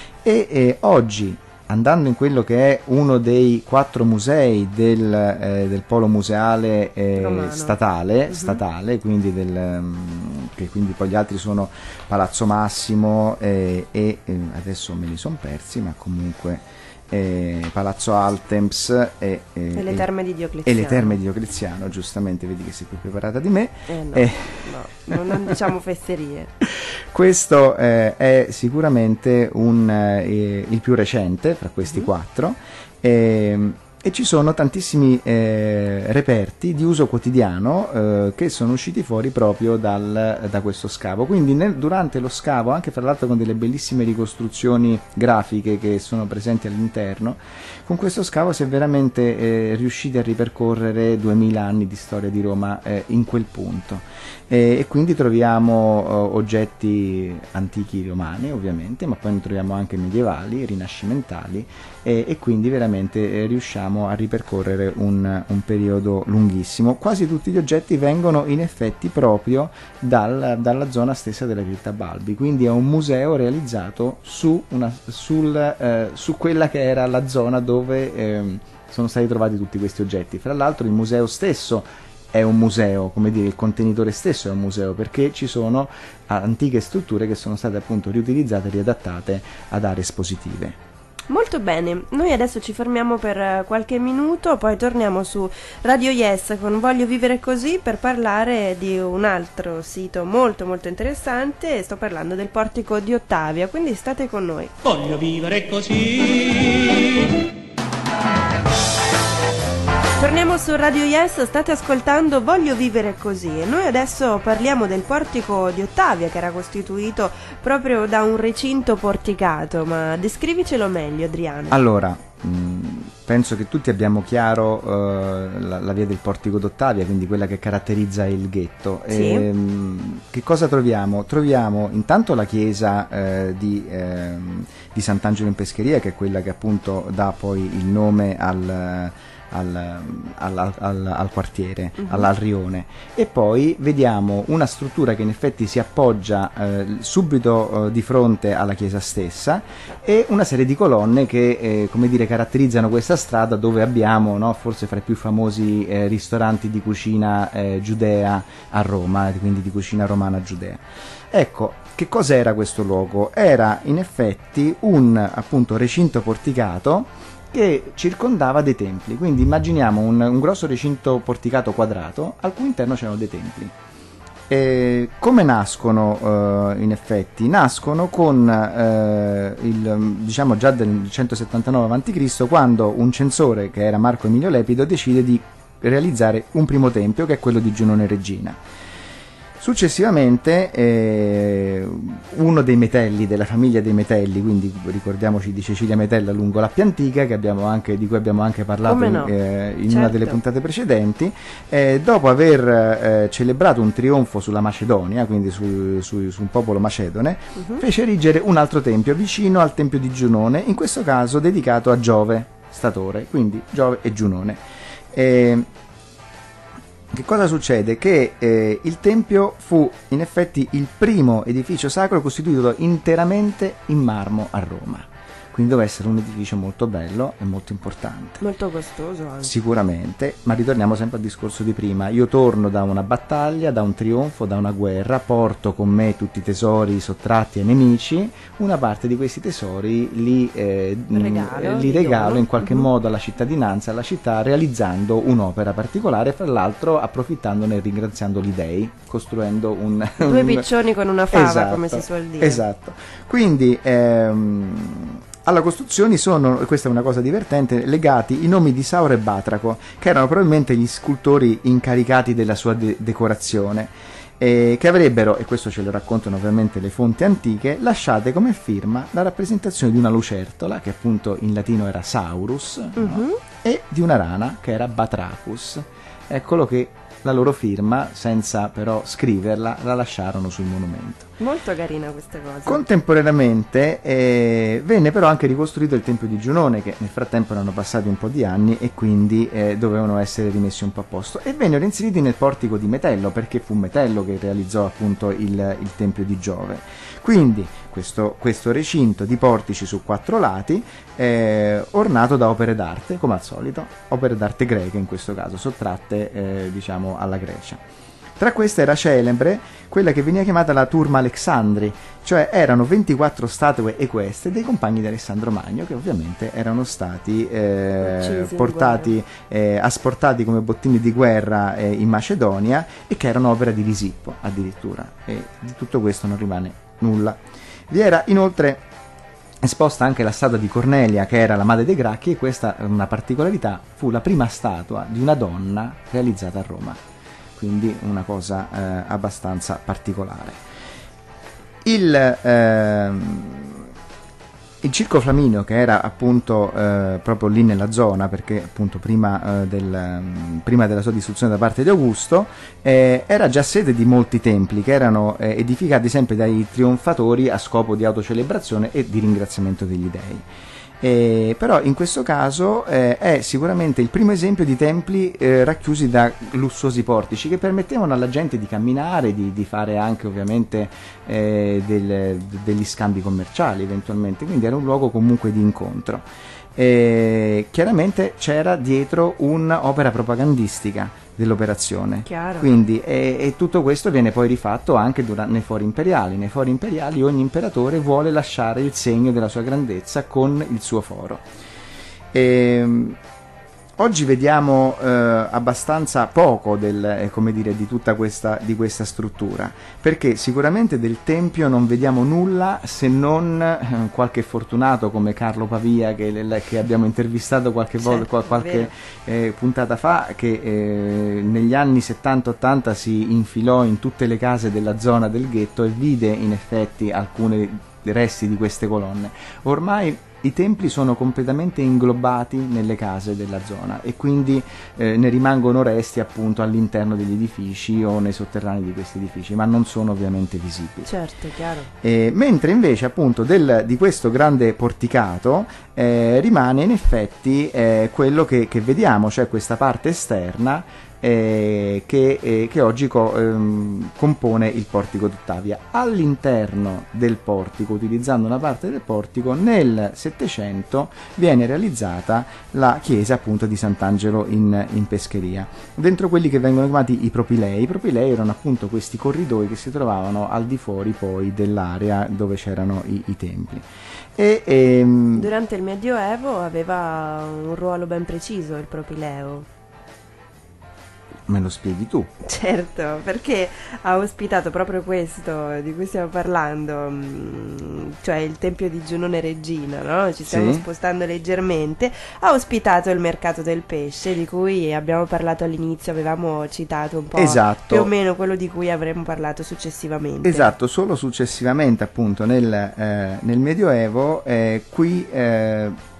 e eh, oggi andando in quello che è uno dei quattro musei del, eh, del polo museale eh, statale, Mhm. statale quindi del, mm, che quindi poi gli altri sono Palazzo Massimo eh, e eh, adesso me li sono persi ma comunque eh, Palazzo Altemps e, eh, E le e- terme di e Diocleziano. le terme di Diocleziano, giustamente vedi che sei più preparata di me. Eh, no, Eh. no, non- diciamo fesserie. Questo eh, è sicuramente un, eh, il più recente fra questi Mhm. quattro ehm, e ci sono tantissimi eh, reperti di uso quotidiano eh, che sono usciti fuori proprio dal- da questo scavo. Quindi nel- durante lo scavo, anche fra l'altro con delle bellissime ricostruzioni grafiche che sono presenti all'interno, con questo scavo si è veramente eh, riusciti a ripercorrere 2000 anni di storia di Roma eh, in quel punto. E, quindi troviamo eh, oggetti antichi romani ovviamente, ma poi ne troviamo anche medievali, rinascimentali e, e quindi veramente eh, riusciamo a ripercorrere un, un periodo lunghissimo. Quasi tutti gli oggetti vengono in effetti proprio dal- dalla zona stessa della Virta Balbi, quindi è un museo realizzato su, una- sul, eh, su quella che era la zona dove ehm, sono stati trovati tutti questi oggetti. Fra l'altro il museo stesso è un museo, come dire, il contenitore stesso è un museo perché ci sono antiche strutture che sono state appunto riutilizzate e riadattate ad aree espositive. Molto bene, noi adesso ci fermiamo per eh, qualche minuto, poi torniamo su Radio Yes con Voglio vivere così per parlare di un altro sito molto molto interessante, sto parlando del portico di Ottavia, quindi state con noi. Voglio vivere così. Torniamo su Radio Yes, state ascoltando Voglio vivere così e noi adesso parliamo del portico di Ottavia che era costituito proprio da un recinto porticato, ma descrivicelo meglio Adriano. Allora, penso che tutti abbiamo chiaro eh, la, la via del portico d'Ottavia, quindi quella che caratterizza il ghetto. Sì. E, mh, che cosa troviamo? Troviamo intanto la chiesa eh, di, ehm, di Sant'Angelo in Pescheria, che è quella che appunto dà poi il nome al al, al, al, al quartiere, Mhm. al rione. E poi vediamo una struttura che in effetti si appoggia eh, subito eh, di fronte alla chiesa stessa e una serie di colonne che eh, come dire, caratterizzano questa strada dove abbiamo no, forse fra i più famosi eh, ristoranti di cucina eh, giudea a Roma, quindi di cucina romana giudea. Ecco, che cos'era questo luogo? Era in effetti un appunto recinto porticato che circondava dei templi. Quindi immaginiamo un, un grosso recinto porticato quadrato al cui interno c'erano dei templi. E come nascono eh, in effetti? Nascono con eh, il diciamo già del 179 a.C. quando un censore che era Marco Emilio Lepido decide di realizzare un primo tempio che è quello di Giunone Regina. Successivamente eh, uno dei metelli della famiglia dei metelli, quindi ricordiamoci di Cecilia Metella lungo l'Appia Antica, anche, di cui abbiamo anche parlato no? eh, in una Certo. delle puntate precedenti, eh, dopo aver eh, celebrato un trionfo sulla Macedonia, quindi su, su- su un popolo macedone, Mhm. fece erigere un altro tempio vicino al tempio di Giunone, in questo caso dedicato a Giove, statore, quindi Giove e Giunone. Che cosa succede? Che eh, il Tempio fu in effetti il primo edificio sacro costituito interamente in marmo a Roma. Quindi doveva essere un edificio molto bello e molto importante. Molto costoso anche. Sicuramente, ma ritorniamo sempre al discorso di prima. Io torno da una battaglia, da un trionfo, da una guerra, porto con me tutti i tesori sottratti ai nemici, una parte di questi tesori li, eh, mh, Regalo, li regalo in qualche Mhm. modo alla cittadinanza, alla città, realizzando un'opera particolare, fra l'altro approfittandone e ringraziando gli dei, costruendo un... Due un- piccioni con una fava, Esatto, come si suol dire. Esatto. Quindi ehm, alla costruzione sono, e questa è una cosa divertente, legati i nomi di Sauro e Batraco, che erano probabilmente gli scultori incaricati della sua de- decorazione. eh, che avrebbero, e questo ce lo raccontano ovviamente le fonti antiche, lasciate come firma la rappresentazione di una lucertola, che appunto in latino era Saurus, no? Mhm. e di una rana, che era Batracus. Eccolo che la loro firma, senza però scriverla, la lasciarono sul monumento. Molto carina questa cosa. Contemporaneamente eh, venne però anche ricostruito il Tempio di Giunone, che nel frattempo erano passati un po' di anni e quindi eh, dovevano essere rimessi un po' a posto. E vennero inseriti nel portico di Metello, perché fu Metello che realizzò appunto il, il Tempio di Giove. Quindi questo, questo recinto di portici su quattro lati, eh, ornato da opere d'arte, come al solito, opere d'arte greche in questo caso, sottratte eh, diciamo alla Grecia. Tra queste era celebre quella che veniva chiamata la Turma Alexandri, cioè erano 24 statue equestre dei compagni di Alessandro Magno che ovviamente erano stati eh, portati, eh, asportati come bottini di guerra eh, in Macedonia e che erano opera di Risippo addirittura. E di tutto questo non rimane nulla. Vi era inoltre esposta anche la statua di Cornelia che era la madre dei Gracchi e questa una particolarità fu la prima statua di una donna realizzata a Roma. Quindi una cosa eh, abbastanza particolare. Il, ehm, il Circo Flaminio che era appunto eh, proprio lì nella zona perché appunto prima, eh, del, ehm, prima della sua distruzione da parte di Augusto eh, era già sede di molti templi che erano eh, edificati sempre dai trionfatori a scopo di autocelebrazione e di ringraziamento degli dei. Eh, però in questo caso eh, è sicuramente il primo esempio di templi eh, racchiusi da lussuosi portici che permettevano alla gente di camminare, di, di fare anche ovviamente eh, del- degli scambi commerciali eventualmente, quindi era un luogo comunque di incontro. E chiaramente c'era dietro un'opera propagandistica dell'operazione. Chiaro. Quindi, e, e tutto questo viene poi rifatto anche dura- nei fori imperiali. Nei fori imperiali ogni imperatore vuole lasciare il segno della sua grandezza con il suo foro. Ehm, Oggi vediamo eh, abbastanza poco del, eh, come dire, di tutta questa, di questa struttura, perché sicuramente del Tempio non vediamo nulla se non eh, qualche fortunato come Carlo Pavia che, che abbiamo intervistato qualche, volta, Certo, qual- qualche eh, puntata fa, che eh, negli anni 70-80 si infilò in tutte le case della zona del ghetto e vide in effetti alcuni resti di queste colonne. Ormai i templi sono completamente inglobati nelle case della zona e quindi eh, ne rimangono resti appunto all'interno degli edifici o nei sotterranei di questi edifici, ma non sono ovviamente visibili. Certo, chiaro. Eh, mentre invece appunto del- di questo grande porticato eh, rimane in effetti eh, quello che, che vediamo, cioè questa parte esterna eh, che, eh, che oggi co- ehm, compone il portico d'Ottavia. All'interno del portico, utilizzando una parte del portico, nel Settecento viene realizzata la chiesa appunto di Sant'Angelo in, in Pescheria. Dentro quelli che vengono chiamati i propilei, i propilei erano appunto questi corridoi che si trovavano al di fuori poi dell'area dove c'erano i, i templi. E, ehm, Durante il Medioevo aveva un ruolo ben preciso il propileo. Me lo spieghi tu? Certo, perché ha ospitato proprio questo di cui stiamo parlando, mm, cioè il tempio di Giunone Regina, no? Ci stiamo Sì. spostando leggermente. Ha ospitato il mercato del pesce, di cui abbiamo parlato all'inizio, avevamo citato un po' Esatto. più o meno quello di cui avremmo parlato successivamente. Esatto, solo successivamente appunto nel, eh, nel Medioevo eh, qui eh,